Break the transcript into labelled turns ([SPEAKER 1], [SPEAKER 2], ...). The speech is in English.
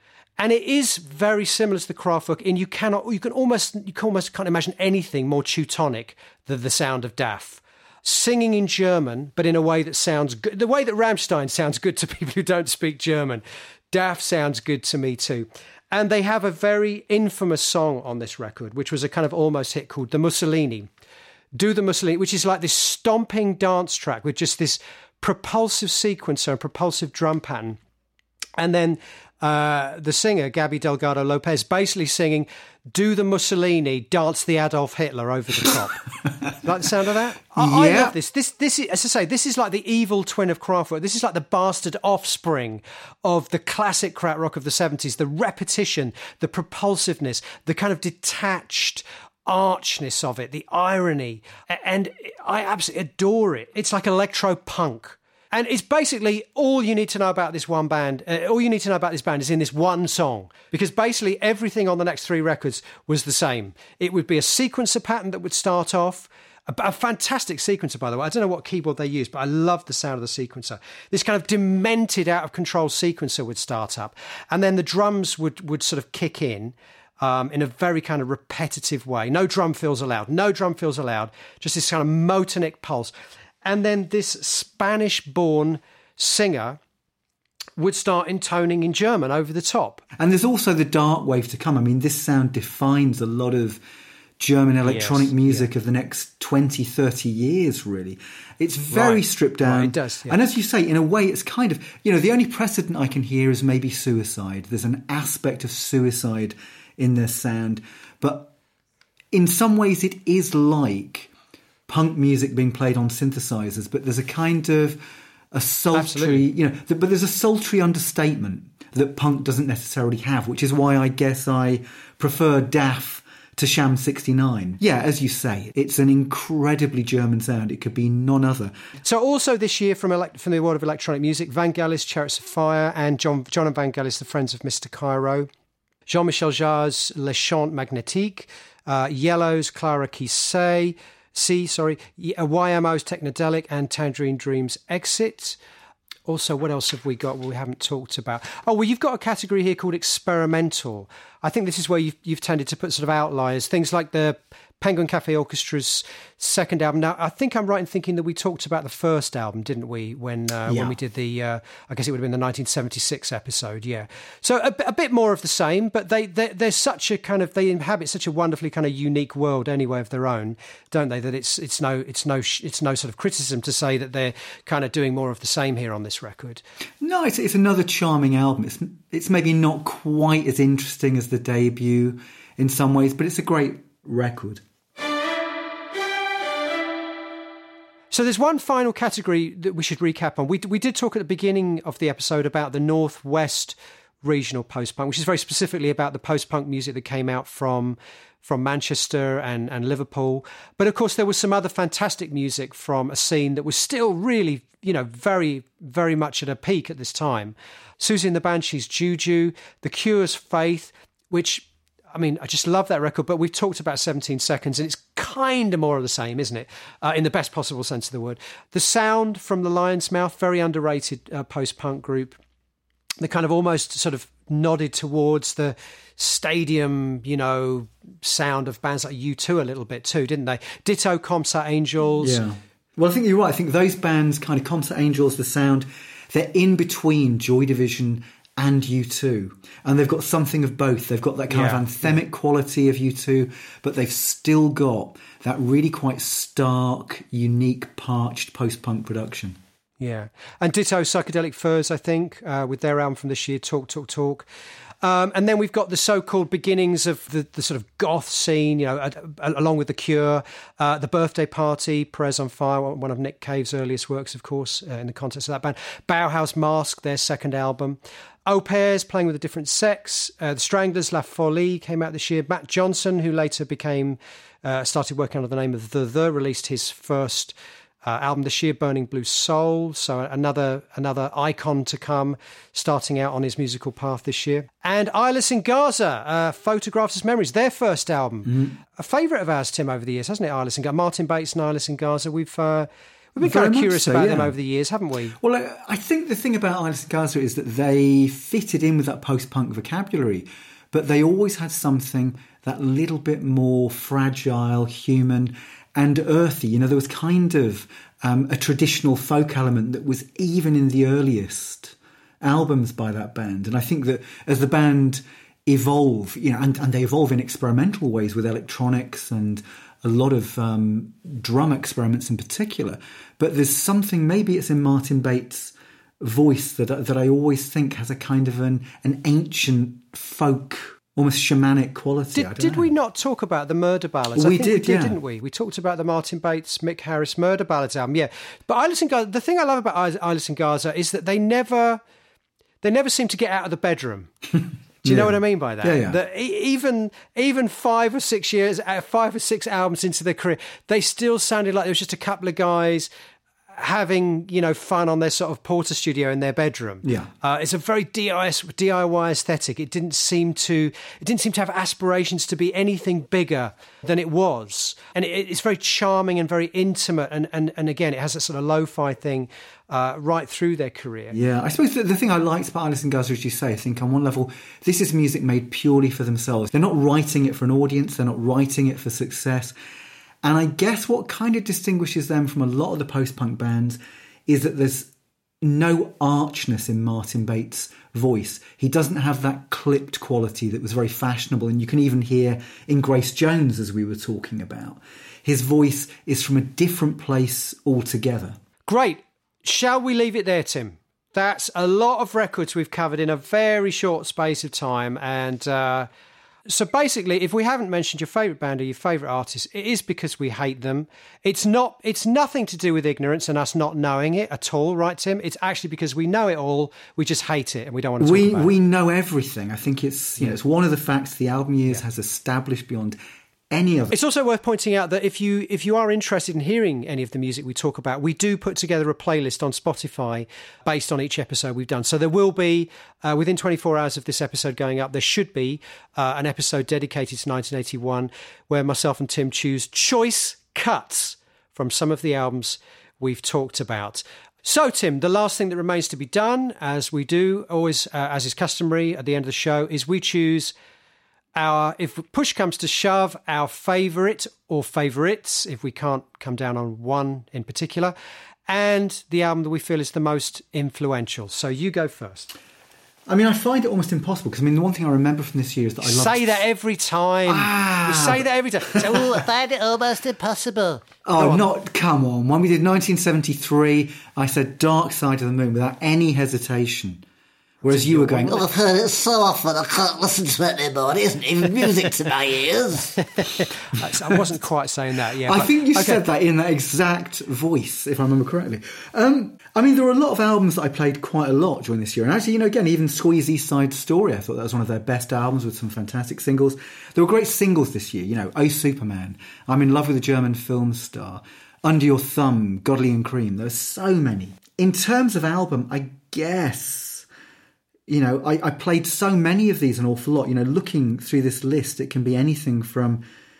[SPEAKER 1] And it is very similar to the Kraftwerk in you cannot you can almost you can almost can't imagine anything more Teutonic than the sound of DAF. Singing in German, but in a way that sounds good. The way that Rammstein sounds good to people who don't speak German. DAF sounds good to me too. And they have a very infamous song on this record, which was a kind of almost hit called The Mussolini. Do the Mussolini, which is like this stomping dance track with just this propulsive sequencer and propulsive drum pattern. And then uh, the singer, Gabi Delgado Lopez, basically singing, Do the Mussolini, dance the Adolf Hitler over the top. like the sound of that? I,
[SPEAKER 2] Yeah.
[SPEAKER 1] I love this. This, this is, as I say, this is like the evil twin of Kraftwerk. This is like the bastard offspring of the classic Krautrock of the 70s. The repetition, the propulsiveness, the kind of detached archness of it, the irony. And I absolutely adore it. It's like electro punk. And it's basically all you need to know about this one band. Uh, all you need to know about this band is in this one song, because basically everything on the next three records was the same. It would be a sequencer pattern that would start off. A, a fantastic sequencer, by the way. I don't know what keyboard they used, but I love the sound of the sequencer. This kind of demented, out of control sequencer would start up, and then the drums would would sort of kick in. Um, in a very kind of repetitive way. No drum fills allowed. No drum fills allowed. Just this kind of motorik pulse. And then this Spanish born singer would start intoning in German over the top.
[SPEAKER 2] And there's also the dark wave to come. I mean, this sound defines a lot of German electronic
[SPEAKER 1] Yes,
[SPEAKER 2] music of the next 20, 30 years, really. It's very
[SPEAKER 1] Right.
[SPEAKER 2] stripped down.
[SPEAKER 1] Right, it does, yeah.
[SPEAKER 2] And as you say, in a way, it's kind of, you know, the only precedent I can hear is maybe suicide. There's an aspect of suicide in their sound. But in some ways, it is like punk music being played on synthesizers, but there's a kind of a sultry,
[SPEAKER 1] Absolutely.
[SPEAKER 2] you know, but there's a sultry understatement that punk doesn't necessarily have, which is why I guess I prefer DAF to Sham 69. Yeah, as you say, it's an incredibly German sound. It could be none other.
[SPEAKER 1] So also this year from elect- from the world of electronic music, Vangelis, Chariots of Fire, and Jon Jon and Vangelis, the Friends of Mr. Cairo, Jean-Michel Jarre's Les Chants Magnétiques, uh, Yello's Clara Kissé, C, sorry, Y- uh, YMO's Technodelic, and Tangerine Dreams Exit. Also, what else have we got we haven't talked about? Oh, well, you've got a category here called experimental. I think this is where you've, you've tended to put sort of outliers, things like the Penguin Cafe Orchestra's second album. Now, I think I'm right in thinking that we talked about the first album, didn't we? When uh,
[SPEAKER 2] Yeah.
[SPEAKER 1] when we did the, uh, I guess it would have been the 1976 episode. Yeah. So a, a bit more of the same, but they they they're such a kind of they inhabit such a wonderfully kind of unique world anyway of their own, don't they? That it's it's no it's no it's no sort of criticism to say that they're kind of doing more of the same here on this record.
[SPEAKER 2] No, it's, it's another charming album. It's, it's maybe not quite as interesting as the debut in some ways, but it's a great record.
[SPEAKER 1] So there's one final category that we should recap on. We we did talk at the beginning of the episode about the Northwest regional post punk, which is very specifically about the post punk music that came out from from Manchester and, and Liverpool. But of course, there was some other fantastic music from a scene that was still really, you know, very, very much at a peak at this time. Siouxsie and the Banshees, Juju, The Cure's Faith, which I mean, I just love that record, but we've talked about 17 seconds and it's kind of more of the same, isn't it? Uh, in the best possible sense of the word. The sound from the Lion's Mouth, very underrated uh, post punk group. They kind of almost sort of nodded towards the stadium, you know, sound of bands like U2 a little bit too, didn't they? Ditto Comsat Angels.
[SPEAKER 2] Yeah. Well, I think you're right. I think those bands, kind of Comsat Angels, the sound, they're in between Joy Division and U2. And they've got something of both. They've got that kind
[SPEAKER 1] Yeah.
[SPEAKER 2] of anthemic quality of U2, but they've still got that really quite stark, unique, parched post punk production.
[SPEAKER 1] Yeah, and ditto psychedelic furs, I think, uh, with their album from this year, Talk Talk Talk. Um, and then we've got the so-called beginnings of the, the sort of goth scene, you know, uh, along with the Cure, uh, the Birthday Party, Prayers on Fire, one of Nick Cave's earliest works, of course, uh, in the context of that band. Bauhaus Mask, their second album. Au Pairs playing with a different sex. Uh, the Stranglers, La Folie came out this year. Matt Johnson, who later became uh, started working under the name of The The, released his first uh, album this year, Burning Blue Soul. So another another icon to come, starting out on his musical path this year. And Eyeless in Gaza, uh, Photographs as Memories, their first album, mm. a favourite of ours, Tim, over the years, hasn't it? Eyeless in Gaza, Martyn Bates and Eyeless in Gaza. We've uh, We've been Very kind of curious so, about yeah. them over the years, haven't we?
[SPEAKER 2] Well, I think the thing about Eyeless in Gaza is that they fitted in with that post-punk vocabulary, but they always had something that little bit more fragile, human, and earthy. You know, there was kind of um, a traditional folk element that was even in the earliest albums by that band. And I think that as the band evolve, you know, and, and they evolve in experimental ways with electronics and a lot of um, drum experiments in particular. But there's something, maybe it's in Martyn Bates' voice that that I always think has a kind of an an ancient folk almost shamanic quality.
[SPEAKER 1] Did, did we not talk about the murder ballads?
[SPEAKER 2] We did, we did,
[SPEAKER 1] yeah. didn't we? We talked about the Martyn Bates, Mick Harris murder ballads album, yeah. But Eyeless in Gaza, the thing I love about Eyeless in Gaza is that they never, they never seem to get out of the bedroom. Do you yeah. know what I mean by that?
[SPEAKER 2] Yeah, yeah.
[SPEAKER 1] That even even five or six years, uh, five or six albums into their career, they still sounded like there was just a couple of guys having you know fun on their sort of Portastudio in their bedroom.
[SPEAKER 2] Yeah,
[SPEAKER 1] uh, it's a very DIY aesthetic. It didn't seem to it didn't seem to have aspirations to be anything bigger than it was, and it, it's very charming and very intimate. And and and again, it has a sort of lo-fi thing. Uh, right through their career.
[SPEAKER 2] Yeah, I suppose the, the thing I liked about Gaza, as you say, I think on one level, this is music made purely for themselves. They're not writing it for an audience, they're not writing it for success. And I guess what kind of distinguishes them from a lot of the post punk bands is that there's no archness in Martyn Bates' voice. He doesn't have that clipped quality that was very fashionable, and you can even hear in Grace Jones, as we were talking about. His voice is from a different place altogether.
[SPEAKER 1] Great. Shall we leave it there, Tim? That's a lot of records we've covered in a very short space of time, and uh, so basically, if we haven't mentioned your favourite band or your favourite artist, it is because we hate them. It's not. It's nothing to do with ignorance and us not knowing it at all, right, Tim? It's actually because we know it all. We just hate it and we don't want to.
[SPEAKER 2] we
[SPEAKER 1] we
[SPEAKER 2] know everything. I think it's you know it's one of the facts the album years yeah. has established beyond any of it.
[SPEAKER 1] It's also worth pointing out that if you if you are interested in hearing any of the music we talk about, we do put together a playlist on Spotify based on each episode we've done. So there will be uh, within 24 hours of this episode going up, there should be uh, an episode dedicated to 1981 where myself and Tim choose choice cuts from some of the albums we've talked about. So, Tim, the last thing that remains to be done, as we do always, uh, as is customary at the end of the show, is we choose our if push comes to shove our favorite or favorites if we can't come down on one in particular and the album that we feel is the most influential so you go first
[SPEAKER 2] I mean, I find it almost impossible because I mean, the one thing I remember from this year is that I love.
[SPEAKER 1] Say that every time. Ah, you say that every time. So, oh, I find it almost impossible.
[SPEAKER 2] Oh, not come on. When we did 1973, I said "Dark Side of the Moon" without any hesitation. Whereas you were going,
[SPEAKER 3] well, I've heard it so often I can't listen to it anymore. It isn't even music to my ears.
[SPEAKER 1] I wasn't quite saying that, yeah.
[SPEAKER 2] I think you okay. said that in that exact voice, if I remember correctly. Um, I mean, there were a lot of albums that I played quite a lot during this year. And actually, you know, again, even Squeeze East Side Story, I thought that was one of their best albums with some fantastic singles. There were great singles this year, you know, Oh Superman, I'm in love with a German film star, Under Your Thumb, Godley and Creme. There were so many. In terms of album, I guess you know, I, I, played so many of these an awful lot. You know, looking through this list, it can be anything from,